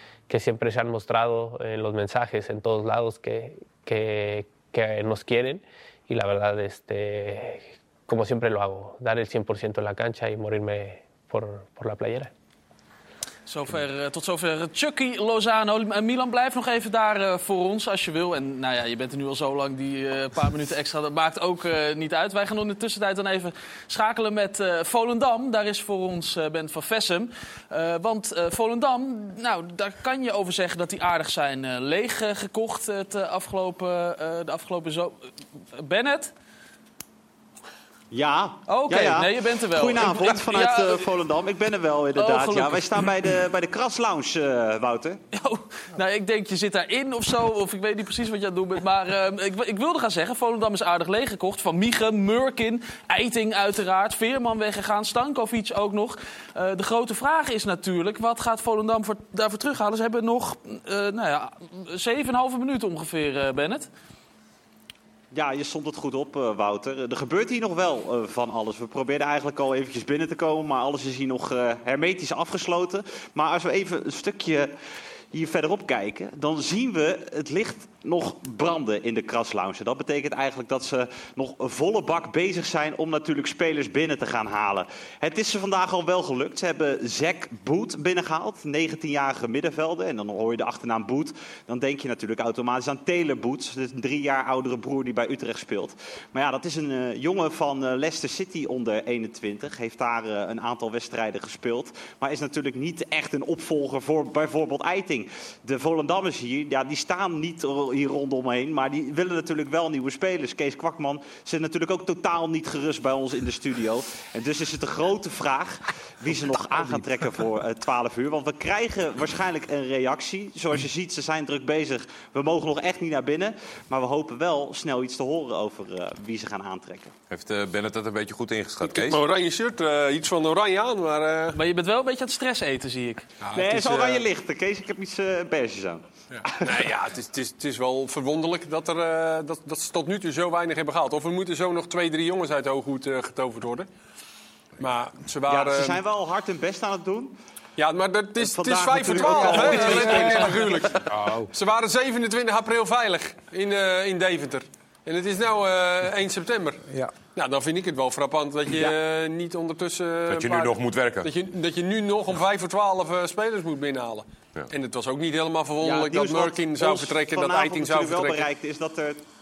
que siempre se han mostrado en los mensajes, en todos lados, que, que, que nos quieren. Y la verdad, este, como siempre lo hago, dar el 100% en la cancha y morirme por, por la playera. Eh, tot zover Chucky Lozano. Eh, Milan, blijf nog even daar eh, voor ons als je wil. En nou ja, je bent er nu al zo lang, die eh, paar minuten extra, dat maakt ook eh, niet uit. Wij gaan in de tussentijd dan even schakelen met eh, Volendam. Daar is voor ons eh Ben van Vessem. Eh, want eh, Volendam, nou, daar kan je over zeggen dat die aardig zijn eh, leeg eh, gekocht het, eh, afgelopen, eh, de afgelopen zo... Eh, Bennett? Ja. Oké, ja, ja. nee, je bent er wel. Goedenavond Ik- vanuit ja, eh, Volendam. Ik ben er wel inderdaad. gelukkig. ja, wij staan bij de, bij de Kras Lounge, eh, Wouter. Oh, nou, ik denk je zit daarin of zo. Of ik weet niet precies wat je aan het doen bent. Maar eh, ik, ik wilde gaan zeggen, Volendam is aardig leeggekocht. Van Miegen, Murkin, Eiting uiteraard. Veerman weggegaan, Stankovic ook nog. Eh, de grote vraag is natuurlijk, wat gaat Volendam voor, daarvoor terughalen? Ze hebben nog, nou ja, 7,5 minuten ongeveer, Bennett. Ja, je stond het goed op, eh, Wouter. Er gebeurt hier nog wel eh, van alles. We probeerden eigenlijk al eventjes binnen te komen, maar alles is hier nog eh, hermetisch afgesloten. Maar als we even een stukje hier verderop kijken, dan zien we het licht nog branden in de kraslounge. Dat betekent eigenlijk dat ze nog een volle bak bezig zijn om natuurlijk spelers binnen te gaan halen. Het is ze vandaag al wel gelukt. Ze hebben Zack Boot binnengehaald, 19-jarige middenvelder. En dan hoor je de achternaam Boot. Dan denk je natuurlijk automatisch aan Taylor Boots, de drie jaar oudere broer die bij Utrecht speelt. Maar ja, dat is een eh, jongen van eh, Leicester City onder 21. Heeft daar eh, een aantal wedstrijden gespeeld. Maar is natuurlijk niet echt een opvolger voor bijvoorbeeld Eiting. De Volendammers hier, ja, die staan niet hier rondomheen. Maar die willen natuurlijk wel nieuwe spelers. Kees Kwakman zit natuurlijk ook totaal niet gerust bij ons in de studio. En dus is het een grote vraag wie ze nog aan gaan trekken voor eh, 12 uur. Want we krijgen waarschijnlijk een reactie. Zoals je ziet, ze zijn druk bezig. We mogen nog echt niet naar binnen. Maar we hopen wel snel iets te horen over eh, wie ze gaan aantrekken. Heeft eh, Bennett dat een beetje goed ingeschat, Ik heb Kees? mijn oranje shirt, eh, iets van oranje aan, maar... eh, Maar je bent wel een beetje aan het stress eten, zie ik. ja, nee, het is oranje licht. Kees, ik heb iets eh aan. Ja. Nee, ja, het, is, het, is, het is wel verwonderlijk dat, er, eh, dat, dat ze tot nu toe zo weinig hebben gehaald. Of er moeten zo nog twee, drie jongens uit hooghoed eh, getoverd worden. Maar ze waren... Ja, ze zijn wel hard hun best aan het doen. Ja, maar dat, het is, het is Vandaag 5 voor natuurlijk 12, ook hè? natuurlijk. Ze waren 27 april veilig in, eh, in Deventer. En het is nu 1 september. Ja. Nou, dan vind ik het wel frappant dat je eh, niet ondertussen... Dat je nu paar- nog moet werken. Dat je, dat je nu nog om 5 voor 12 eh, spelers moet binnenhalen. Ja. En het was ook niet helemaal verwonderlijk dat Murkin zou vertrekken, dat Eiting zou natuurlijk wel vertrekken. bereikt is dat er